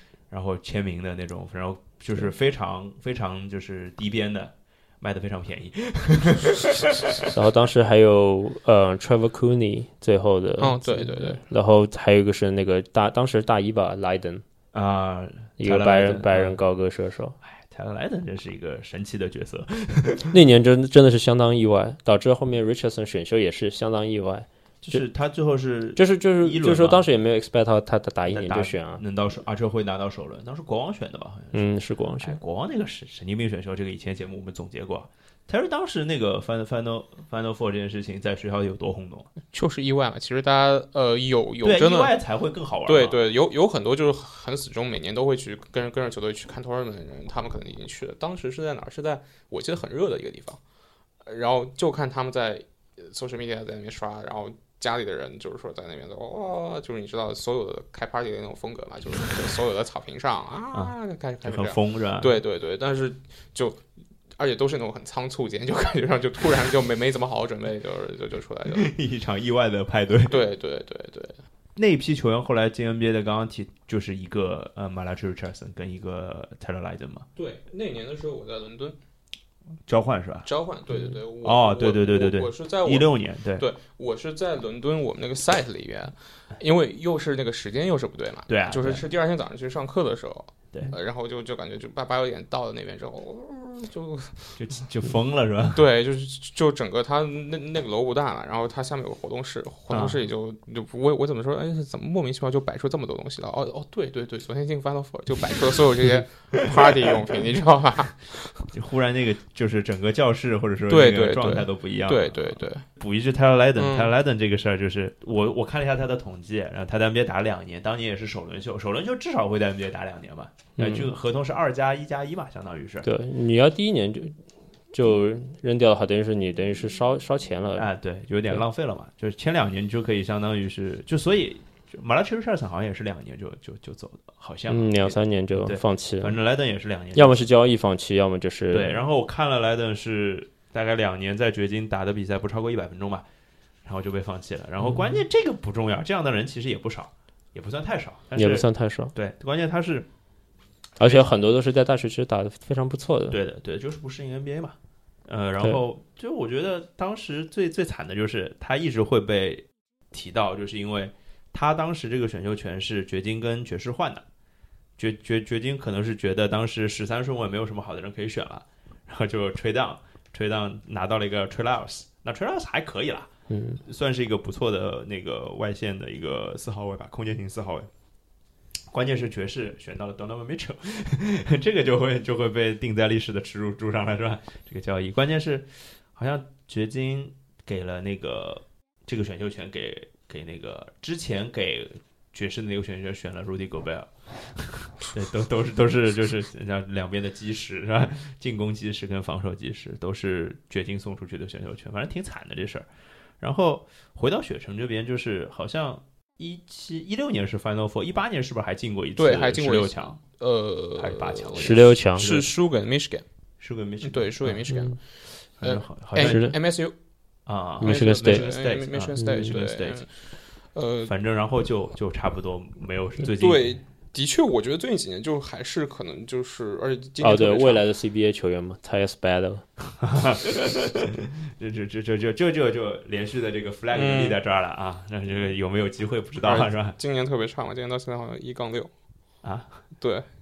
然后签名的那种，然后就是非常非常就是低边的，卖的非常便宜。然后当时还有呃 Trevor Cooney 最后的，哦嗯，对对对，然后还有一个是那个大当时大一吧，Lydon 啊、一个 Tyler 白人 Lydon，白人嗯高个射手，泰勒莱登真是一个神奇的角色，那年真真的是相当意外，导致后面 Richardson 选秀也是相当意外，就是他最后是就是就是一轮就是说吗当时也没有 expect 到他他打一年打就选啊，能到手，而且会拿到首轮，当时国王选的吧？好像是嗯，是国王选哎，，国王那个神神经病选秀，这个以前节目我们总结过。他说当时那个 Final Final Final Four 这件事情在学校有多轰动？就是意外嘛。其实大家呃有有对，真意的。外才会更好玩嘛。对对，有有很多就是很死忠，每年都会去跟着跟着球队去看 tournament 的人，他们可能已经去了。当时是在哪儿？是在我记得很热的一个地方，呃然后就看他们在呃 social media 在那边刷，然后家里的人就是说在那边哇、就是你知道所有的开 party 的那种风格嘛，就是 所有的草坪上啊，开始就开始这很样。疯是吧？，对对对，但是就而且都是那种很仓促间，就感觉上就突然就没没怎么好好准备，就是就就出 来就。 一场意外的派对。对对对对，那一批球员后来进 NBA 的，刚刚提就是一个呃马拉奇 Richardson 跟一个 Taylor l y d e n 嘛，对，那年的时候我在伦敦交换是吧？交换，对对对，我哦我对对对对我对我是在我一六年，对对我是在伦敦我们那个 site 里边，因为又是那个时间又是不对嘛，对啊就是对是第二天早上去上课的时候，对呃然后就就感觉就八八九点到了那边之后，呃就就就疯了是吧？对，就是就整个它那那个楼不大嘛，然后它下面有个活动室，活啊动室也就就我我怎么说，哎，怎么莫名其妙就摆出这么多东西了？哦哦，对对对，昨天进 Final Four 就摆出了所有这 些 party 用品，你知道吧？就忽然那个就是整个教室或者说对那个对状态对都不一样。对对，对，补一句 Taylor l y d e 嗯 n t a y l o r Lydon 这个事儿就是我我看了一下他的统计，然后他在 NBA 打了两年，当年也是首轮秀，首轮秀至少会在 NBA 打两年吧？那嗯就合同是二加一加一嘛，相当于是。对，你要第一年就就扔掉的话，等于是你等于是烧烧钱了，啊，对，有点对浪费了嘛。就是前两年你就可以相当于是，就所以马拉奇尔 s o n 好像也是两年就就就走的，好像、啊嗯，两三年就对放弃了反，正莱登也是两年。要么是交易放弃，要么就是对，然后我看了莱登是大概两年在掘金打的比赛不超过一百分钟吧，然后就被放弃了。然后嗯关键这个不重要，这样的人其实也不少，也不算太少，但是也不算太少，对，关键他是而且很多都是在大学其实打的非常不错的，对的，对，就是不适应 NBA 嘛。呃，对然后就我觉得当时最最惨的就是他一直会被提到，就是因为他当时这个选秀权是掘金跟爵士换的，掘掘掘金可能是觉得当时十三顺位没有什么好的人可以选了，然后就 trade down trade down 拿到了一个 t r a i l o u s 那 t r a i l o u s 还可以啦，嗯算是一个不错的那个外线的一个四号位吧，空间型四号位。关键是爵士选到了 Donovan Mitchell，这 个就会就会被定在历史的耻辱柱上了，是吧？这个交易，关键是好像掘金给了那个这个选秀权给给那个之前给爵士的那个选秀权选了 Rudy Gobert，对，都都是都是就是像两边的基石是吧？进攻基石跟防守基石都是掘金送出去的选秀权，反正挺惨的这事儿。然后回到雪城这边，就是好像一七一六年是 Final Four，一八年是不是还进过一次？对还进过一六次强，呃，还是八强我记得十六强是输给 Michigan，输给 Michigan，对，呃输给 Michigan，嗯啊反正好好像哎是是 M S U 啊 Michigan State State，Michigan Michigan State，哎 State， Michigan 对嗯 State，，呃，反正然后就就差不多没有最近对，的确，我觉得最近几年就还是可能就是，而且今年哦，对特，别未差来的 CBA 球员嘛 t y e s Battle，这这这这这这就就连续的这个 flag 嗯立在这儿了啊，那这个有没有机会不知道了哎是吧？今年特别差嘛，今年到现在好像一杠六啊，对，